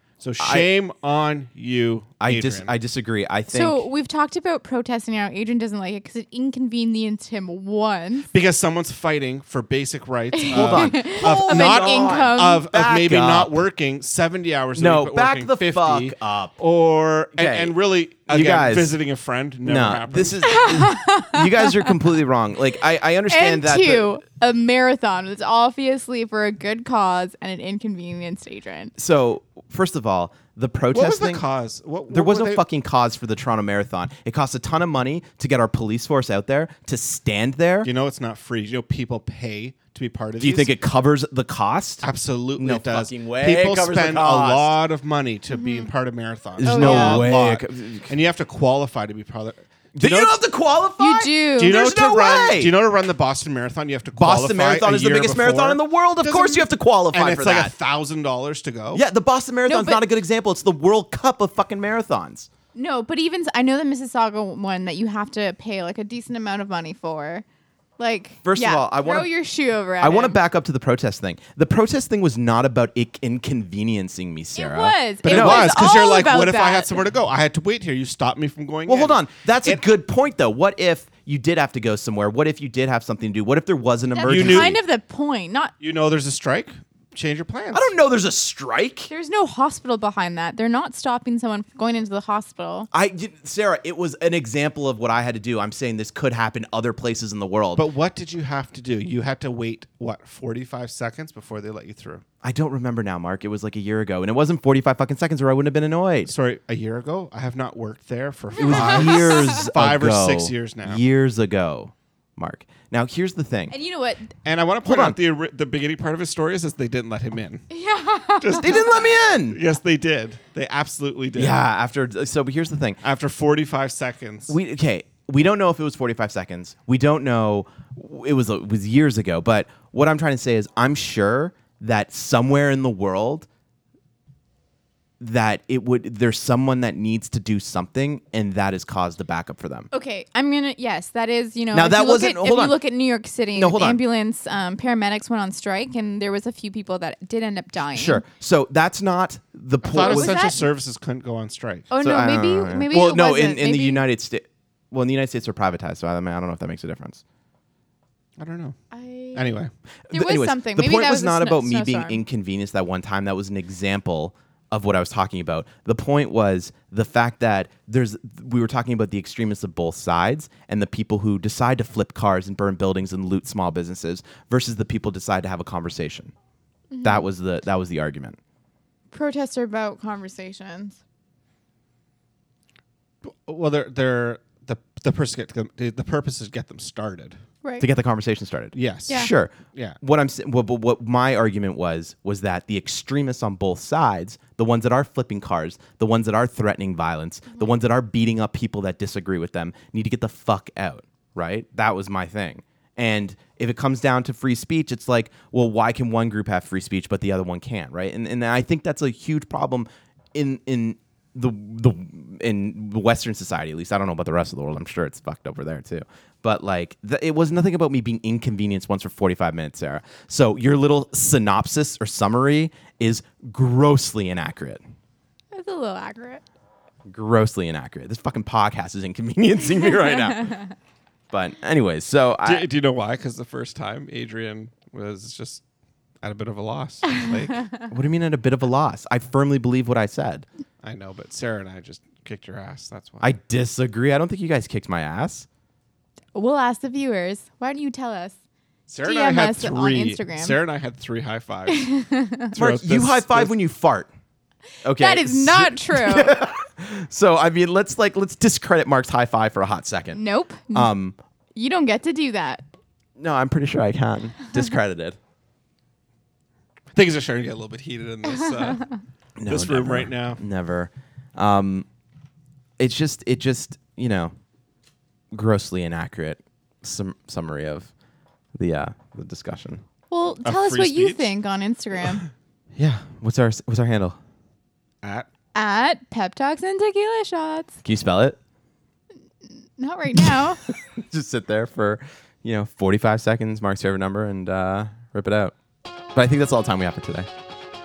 So shame on you. I Adrian. dis- I disagree. I think So we've talked about protesting now. Adrian doesn't like it because it inconvenienced him once. because someone's fighting for basic rights. of, on. of an not income. of, of Back maybe not up. working seventy hours. A No, week, but back working the 50, fuck up. Or and, Okay. and really, again, guys- visiting a friend never no. happened. This is you guys are completely wrong. Like I, I And understand that. the- two, a marathon was obviously for a good cause and it inconvenienced Adrian. so first of all, the protesting. what was the cause? What, There what was were no they- fucking cause for the Toronto Marathon. It costs a ton of money to get our police force out there to stand there. You know, it's not free. You know, people pay to be part of. Do you these? think it covers the cost? Absolutely No it does. fucking way People it covers the spend a cost. lot of money to be in part of marathons. Oh, There's A no lot. way it co- and you have to qualify to be part of. Do you, know- don't have to qualify? You do. Do you know There's to no run? way. Do you know to run the Boston Marathon? You have to qualify. Boston Marathon a is the year biggest before? marathon in the world. Of Doesn't- course you have to qualify and it's for like that. a thousand dollars to go. yeah, the Boston Marathon's but- not a good example. It's the World Cup of fucking marathons. No, but even s- I know the Mississauga one that you have to pay like a decent amount of money for. Like First of yeah, all, I wanna- throw your shoe over. At I want to him. back up to the protest thing. The protest thing was not about it inconveniencing me, Sarah. was. But it, It was was because you're all like, about what if I that. had somewhere to go? I had to wait here. You stopped me from going. Well, in. hold on. That's a It- good point, though. What if you did have to go somewhere? What if you did have something to do? What if there was an That's emergency? knew- kind of the point. Not You know, there's a strike. Change your plans. I don't know. There's a strike. there's no hospital behind that. They're not stopping someone from going into the hospital. I you- Sarah, it was an example of what I had to do. I'm saying this could happen other places in the world. But what did you have to do? You had to wait what 45 seconds before they let you through. I don't remember now, Mark. It was like a year ago, and it wasn't 45 fucking seconds, or I wouldn't have been annoyed. Sorry, a year ago. I have not worked there for It was five, years, five or ago. six years now. Years ago, Mark. Now here's the thing. And you know what? And I want to point Hold out the ori- the beginning part of his story is that they didn't let him in. They didn't let me in. yes, they did. They absolutely did. Yeah. After so, but here's the thing. After 45 seconds. We okay. We don't know if it was 45 seconds. We don't know. It was it was years ago. But what I'm trying to say is, I'm sure that somewhere in the world that it would there's someone that needs to do something, and that has caused the backup for them. Okay, I'm gonna. Yes, that is. You know, Now if that you look wasn't- At, hold if on. you look at New York City, No, hold on. ambulance um, paramedics went on strike, and there was a few people that did end up dying. Sure. So that's not the I thought point. was essential that- services couldn't go on strike. Oh So, no, I don't maybe know, yeah. maybe. well, it no, wasn't. in, in the Maybe- United States, well, in the United States are privatized, so I, mean, I don't know if that makes a difference. I don't know. I- Anyway, There Th- was anyways, something. The Maybe point that was, was a not sno- about me being snowstorm. inconvenienced that one time. That was an example of what I was talking about. The point was the fact that there's we were talking about the extremists of both sides and the people who decide to flip cars and burn buildings and loot small businesses versus the people who decide to have a conversation. Mm-hmm. That was the that was the argument. protests are about conversations. well, they're they're the the purpose get them, the, the purpose is to get them started. Right. to get the conversation started. Yes. Yeah. Sure. Yeah. What I'm sa- what, what, what my argument was was that the extremists on both sides, the ones that are flipping cars, the ones that are threatening violence, the ones that are beating up people that disagree with them, need to get the fuck out, right? That was my thing. And if it comes down to free speech, it's like, well, why can one group have free speech but the other one can't, right? And and I think that's a huge problem in in the the in Western society at least. I don't know about the rest of the world. I'm sure it's fucked over there too. But like, th- it was nothing about me being inconvenienced once for 45 minutes, Sarah. So your little synopsis or summary is grossly inaccurate. That's a little accurate. Grossly inaccurate. This fucking podcast is inconveniencing me right now. But anyways, so Do, I, do you know why? Because the first time Adrian was just at a bit of a loss. Like, what do you mean at a bit of a loss? I firmly believe what I said. I know, but Sarah and I just kicked your ass. That's why. I disagree. I don't think you guys kicked my ass. We'll ask the viewers. Why don't you tell us? Sarah and I had DMS on three. Instagram. Sarah and I had three high fives. Mark, throughout you this- high five this- when you fart. Okay. That is so- not true. So I mean, let's like let's discredit Mark's high five for a hot second. nope. Um, you don't get to do that. no, I'm pretty sure I can discredit it. Things are starting to get a little bit heated in this. Uh, No, This room right now. Never. Um, it's just it just you know, grossly inaccurate sum- summary of the uh, the discussion. Well, tell us free what you speech? think on Instagram Yeah. What's our what's our handle? at at Pep Talks and Tequila Shots. Can you spell it? Not right now. just sit there for you know 45 seconds mark's favorite number and uh, rip it out but i think that's all the time we have for today